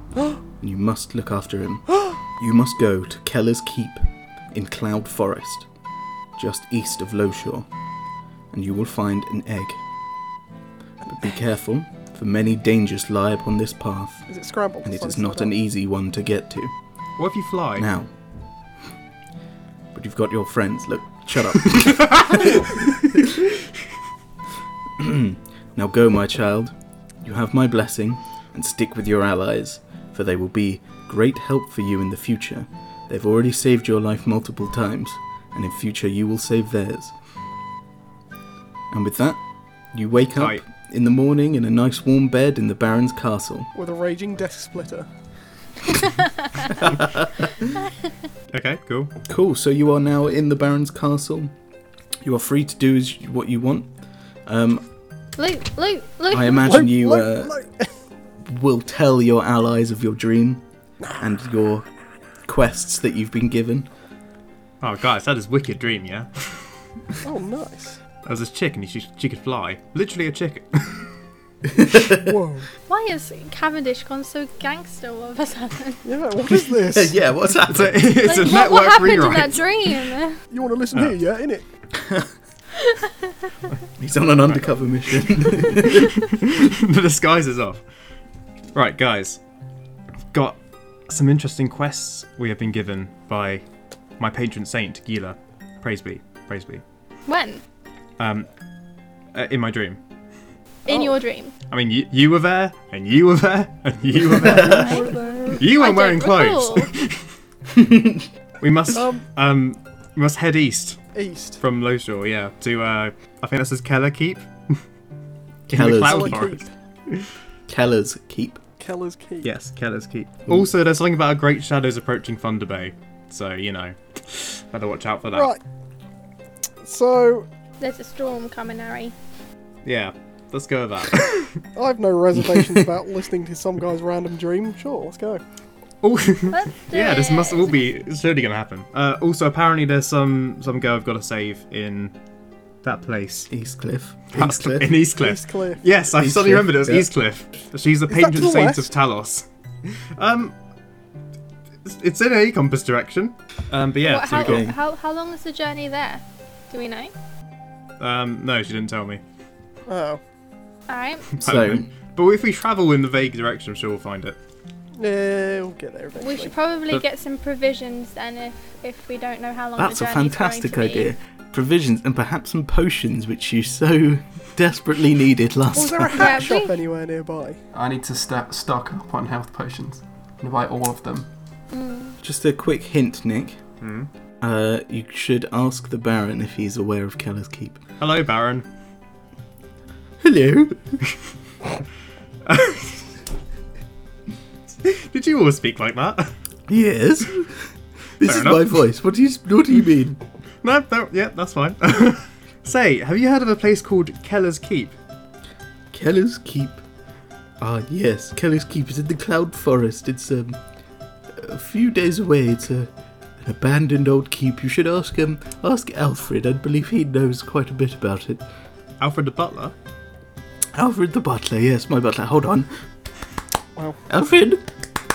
and you must look after him. You must go to Keller's Keep in Cloud Forest, just east of Lowshore, and you will find an egg. But be careful, for many dangers lie upon this path, Is it scrambled? and it Sorry, is not sorry. an easy one to get to. What if you fly? Now. But you've got your friends. Look, shut up. now go, my child. You have my blessing, and stick with your allies, for they will be great help for you in the future. They've already saved your life multiple times, and in future you will save theirs. And with that, you wake up Aye. in the morning in a nice warm bed in the Baron's castle. With a raging desk splitter. Okay, cool. Cool. So you are now in the Baron's castle. You are free to do as you- what you want. Um, Loot, loot, loot. I imagine Lope, you lope, uh, lope. will tell your allies of your dream and your quests that you've been given. Oh, guys, that is wicked dream, yeah? Oh, nice. There was this chick and she, she could fly. Literally a chick. Whoa. Why has Cavendish gone so gangster all of a sudden? Yeah, what is this? yeah, what's It's a, it's a Like, what, network what happened in rewrite. that dream? You want to listen Ah. here, yeah, innit? He's on an undercover mission. the disguise is off. Right, guys. Got some interesting quests we have been given by my patron saint, Gila. Praise be. Praise be. when? Um, uh, in my dream. Oh. In your dream. I mean, you, you were there, and you were there, and you were there. you I weren't don't wearing clothes. recall. We must, Um. um, we must head east East. from Lowshore, yeah, to, uh, I think this is Keller Keep. In the Keller's Cloud Keep. Forest. Keller's keep. Keller's Keep. Yes, Keller's Keep. Mm. Also, there's something about a great shadows approaching Thunder Bay, so you know, better watch out for that. Right. So, There's a storm coming, Harry. Yeah, let's go with that. I have no reservations about listening to some guy's random dream. Sure, let's go. oh, Let's do yeah, this must it. all be it's surely gonna happen. Uh, also, apparently, there's some some girl I've got to save in that place Eastcliff. That's- in Eastcliff. East Cliff. Yes, I suddenly Eastcliff, remembered it was yeah. Eastcliff. She's the that to patron the saint of west? Talos. Um, it's- it's in a compass direction. Um, but yeah, What, so how, we got. Okay. how, how long is the journey there? Do we know? Um, no, she didn't tell me. Oh. Alright. So, But if we travel in the vague direction, I'm sure we'll find it. Yeah, we'll get there eventually. We should probably But- get some provisions then if, if we don't know how long that's the a journey's fantastic going to be. idea. Provisions and perhaps some potions, which you so desperately needed Was last there a time. hat Yeah, shop we- anywhere nearby? I need to sta stock up on health potions. I'm gonna buy all of them. Just a quick hint, Nick. Hmm? Uh, you should ask the Baron if he's aware of Keller's keep. Hello, Baron. Hello. Did you always speak like that? Yes. This Fair is enough. my voice. What do you what do you mean? no, no, yeah, that's fine. Say, have you heard of a place called Keller's Keep? Keller's Keep. Ah yes, Keller's Keep is in the Cloud Forest. It's um a few days away. It's a an abandoned old keep. You should ask um ask Alfred. I believe he knows quite a bit about it. Alfred the Butler? Alfred the butler, yes, my butler. Hold on. Wow. Alfred!